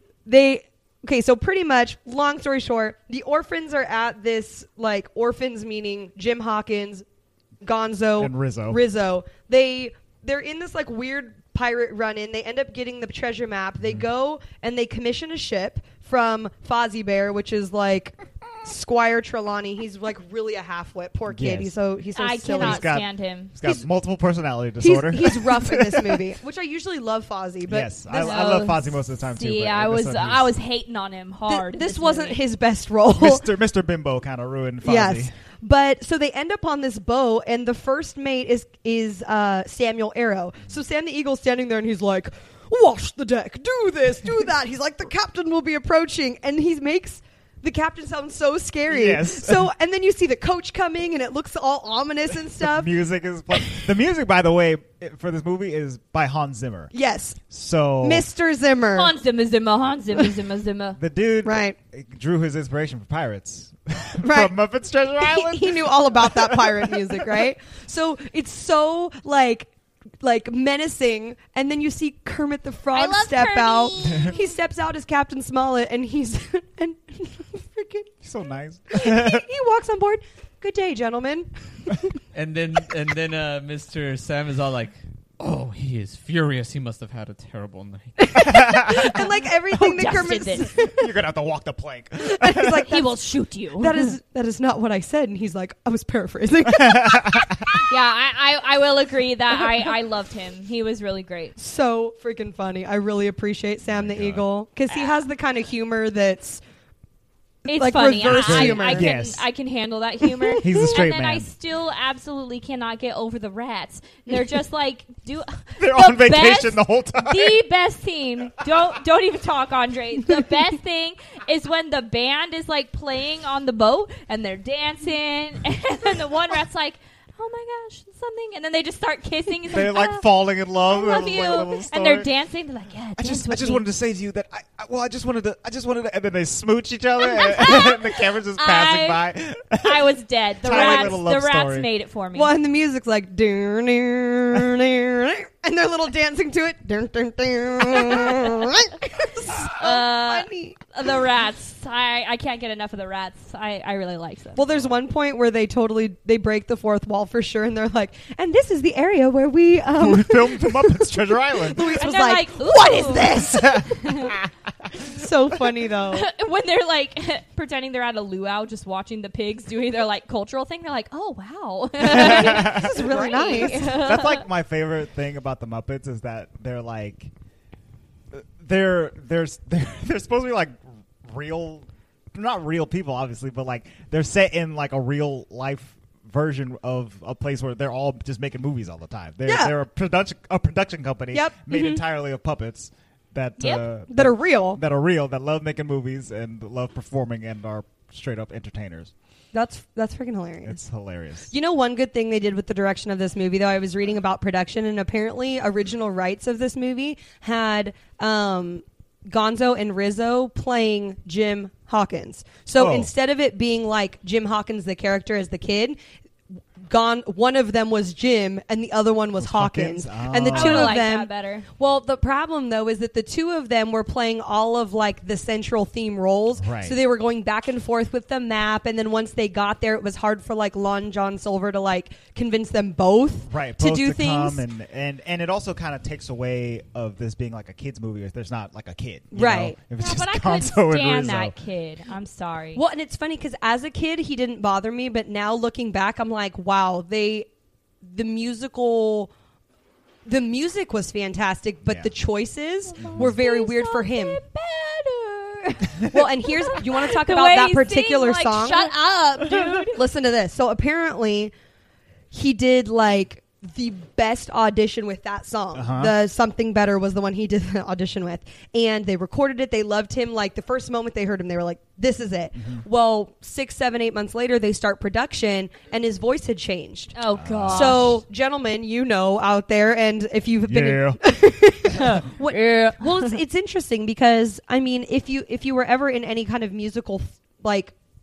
they okay, so pretty much, long story short, the orphans are at this like orphans meaning Jim Hawkins, Gonzo, And Rizzo. Rizzo. They they're in this like weird pirate run in. They end up getting the treasure map. Mm-hmm. They go and they commission a ship from Fozzie Bear, which is like Squire Trelawney. He's like really a half wit. Poor kid. Yes. He's so he's so I silly. cannot He's got- stand him. He's got multiple personality He's, disorder. he's rough in this movie, which I usually love Fozzie, but yes, I, this, I love Fozzie most of the time too. uh, See, but I this was one I he's- was hating on him thi- hard. in this wasn't movie. his best role. Mr. Mr. Bimbo kind of ruined Fozzie. Yes. But so they end up on this boat, and the first mate is is uh, Samuel Arrow. So Sam the Eagle's standing there, and he's like, "Wash the deck, do this, do that." He's like, "The captain will be approaching," and he makes the captain sound so scary. Yes. So and then you see the coach coming, and it looks all ominous and stuff. music is play- the music, by the way, i- for this movie is by Hans Zimmer. yes, So Mr. Zimmer. Hans Zimmer, Zimmer, Hans Zimmer, Zimmer, Zimmer. the dude Right. drew his inspiration from pirates Right. from Muppets Treasure Island. he knew all about that pirate music, right? So it's so like like menacing and then you see Kermit the I Frog love step Kermit. out. He steps out as Captain Smollett and he's and freaking He's so nice. he, he walks on board. Good day, gentlemen. And then and then uh, Mr. Sam is all like, "Oh, he is furious. He must have had a terrible night." And like everything Who that Oh, just Kermit did says, this? You're gonna have to walk the plank. and he's like He "That's- will shoot you. that is that is not what I said and he's like I was paraphrasing. yeah, I, I, I will agree that I, I loved him. He was really great. so freaking funny. I really appreciate Sam the God. Eagle cuz he has the kind of humor that's It's Like funny. I- reverse I, humor. I, can, Yes. I can handle that humor. He's a straight And then I man. still absolutely cannot get over the rats. They're just like do. They're the on vacation best- the whole time. The best team. Don't don't even talk, Andre. The best thing is when the band is like playing on the boat and they're dancing, and then the one rat's like, "Oh my gosh, something," and then they just start kissing. He's They're like "Ah, falling in love. I love Little- you, little story. and they're dancing. They're like, "Yeah." I dance just, I with just me." wanted to say to you that I, I well, I just wanted to, I just wanted to, and then they smooch each other, and, and the camera's just passing I- by. I was dead. The Tiny rats, little love the rats story. made it for me. Well, and the music's like, "Doo, doo, doo, doo," and they're little dancing to it. Doo, doo, doo. so Uh, funny. The rats. I, I can't get enough of the rats. I, I really like them. Well, there's one point where they totally they break the fourth wall for sure, and they're like, "And this is the area where we." we Um, filmed the Muppets Treasure Island. Luis And was they're like, like, "Ooh." "What is this?" so funny though. when they're like pretending they're at a luau, just watching the pigs doing their like cultural thing, they're like, "Oh wow, this is really nice. That's like my favorite thing about the Muppets is that they're like they're there's they're, they're supposed to be like real, not real people, obviously, but like they're set in like a real life version of a place where they're all just making movies all the time. They're, Yeah. they're a production a production company Yep. Mm-hmm. made entirely of puppets that Yep. uh, that are real. that are real that love making movies and love performing and are straight up entertainers. That's that's freaking hilarious. It's hilarious. You know, one good thing they did with the direction of this movie, though, I was reading about production, and apparently, original rights of this movie had um, Gonzo and Rizzo playing Jim Hawkins. So Oh. instead of it being like Jim Hawkins, the character as the kid, gone one of them was Jim and the other one was, Hawkins, Hawkins? and the Oh. two I of would like them that better. well, the problem though is that the two of them were playing all of like the central theme roles. Right. So they were going back and forth with the map, and then once they got there, it was hard for like Lon John Silver to like convince them both right to both do come things. and, and and it also kind of takes away of this being like a kids movie if there's not like a kid you Right. know? if it's No, just but I couldn't Gonzo and stand Rizzo. that kid. I'm sorry. well, and it's funny because as a kid, he didn't bother me, but now looking back, I'm like, wow, they the musical. The music was fantastic, but Yeah. the choices were very Do weird for him. something Better. Well, and here's you want to talk The about way that he particular sings, like, song? Shut up, dude. Listen to this. So apparently, he did like the best audition with that song. Uh-huh. The Something Better was the one he did the audition with. And they recorded it. They loved him. Like the first moment they heard him, they were like, this is it. Mm-hmm. Well, six, seven, eight months later, they start production and his voice had changed. Oh god. So, gentlemen, you know out there, and if you've been yeah what, well, it's, it's interesting because I mean, if you if you were ever in any kind of musical like